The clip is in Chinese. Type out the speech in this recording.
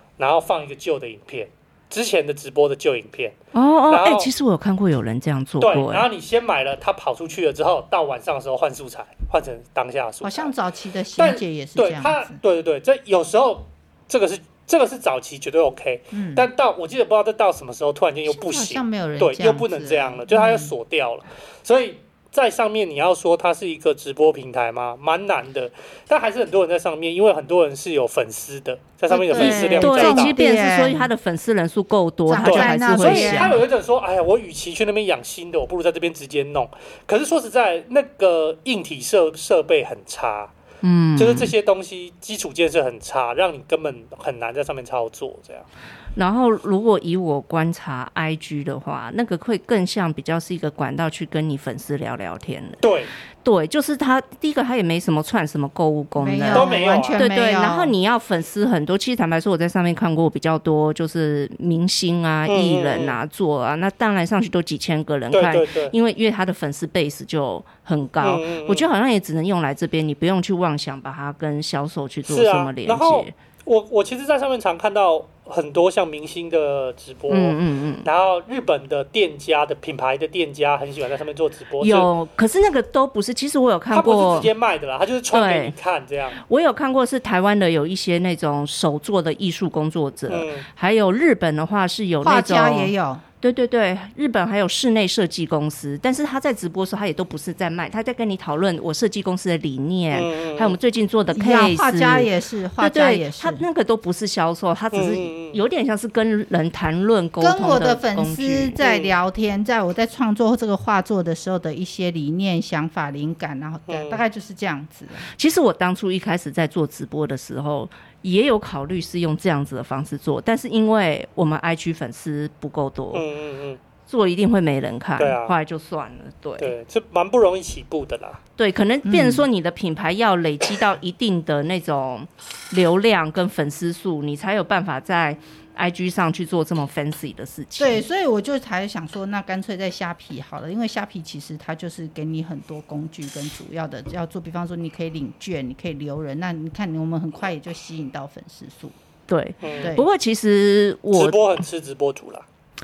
然后放一个旧的影片，之前的直播的旧影片，哦哦，然哎、后其实我有看过有人这样做过、对，然哎，后你先买了，它跑出去了之后，到晚上的时候换素材，换成当下的素材。好像早期的但欣姐也是这对样它子，，对对对，这有时候这个是这个是早期绝对 OK，、嗯，但到我记得不知道这到什么时候突然间又现不在好像行，没有人对，这又样不能子这样了，就它又嗯锁掉了。所以在上面你要说它是一个直播平台吗？蛮难的，但还是很多人在上面，因为很多人是有粉丝的，在上面有粉丝量比较对对，大即。便是重说点他的粉丝人数够多，长他就在还是那所会以边他想。有一种说，哎呀，我与其去那边养新的，我不如在这边直接弄。可是说实在，那个硬体设设备很差，嗯，就是这些东西基础建设很差，让你根本很难在上面操作。这样，然后，如果以我观察 IG 的话，那个会更像比较是一个管道去跟你粉丝聊聊天的。对，对，就是他第一个他也没什么串什么购物功没能，有都没有啊完全对没对，有然后你要粉丝很多，其实坦白说，我在上面看过比较多，就是明星啊、嗯艺人啊、做啊，那当然上去都几千个人对看，对对，因为因为他的粉丝 base 就很高，嗯我觉得好像也只能用来这边，你不用去妄想把它跟销售去做是啊什么连然后接，我我其实，在上面常看到很多像明星的直播，嗯嗯然后日本的店家的品牌的店家很喜欢在上面做直播，嗯，有，可是那个都不是，其实我有是看他不是直过，接卖的啦，他就是穿给对你看这样，我有看过是台湾的有一些那种手作的艺术工作者，嗯，还有日本的话是有那画种家也有，对对对，日本还有室内设计公司，但是他在直播的时候，他也都不是在卖，他在跟你讨论我设计公司的理念，嗯还有我们最近做的一样 case，画家也是，画对家对也，是他。那个都不是销售，他只是嗯嗯嗯有点像是跟人谈论沟跟通我的粉工丝具。在聊天，在我在创作这个画作的时候的一些理念、想法、灵感，然后大嗯大概就是这样子。其实我当初一开始在做直播的时候，也有考虑是用这样子的方式做，但是因为我们 IG 粉丝不够多，嗯嗯嗯，做一定会没人看，对啊后来就算了。对对，这蛮不容易起步的啦，对，可能变成说你的品牌要累积到一定的那种流量跟粉丝数，你才有办法在 IG 上去做这么 fancy 的事情。对，，所以我就才想说，那干脆在虾皮好了，因为虾皮其实它就是给你很多工具跟主要的要做，比方说你可以领券，你可以留人，那你看我们很快也就吸引到粉丝数。对。嗯，对不过其实直我播很吃直播主啦，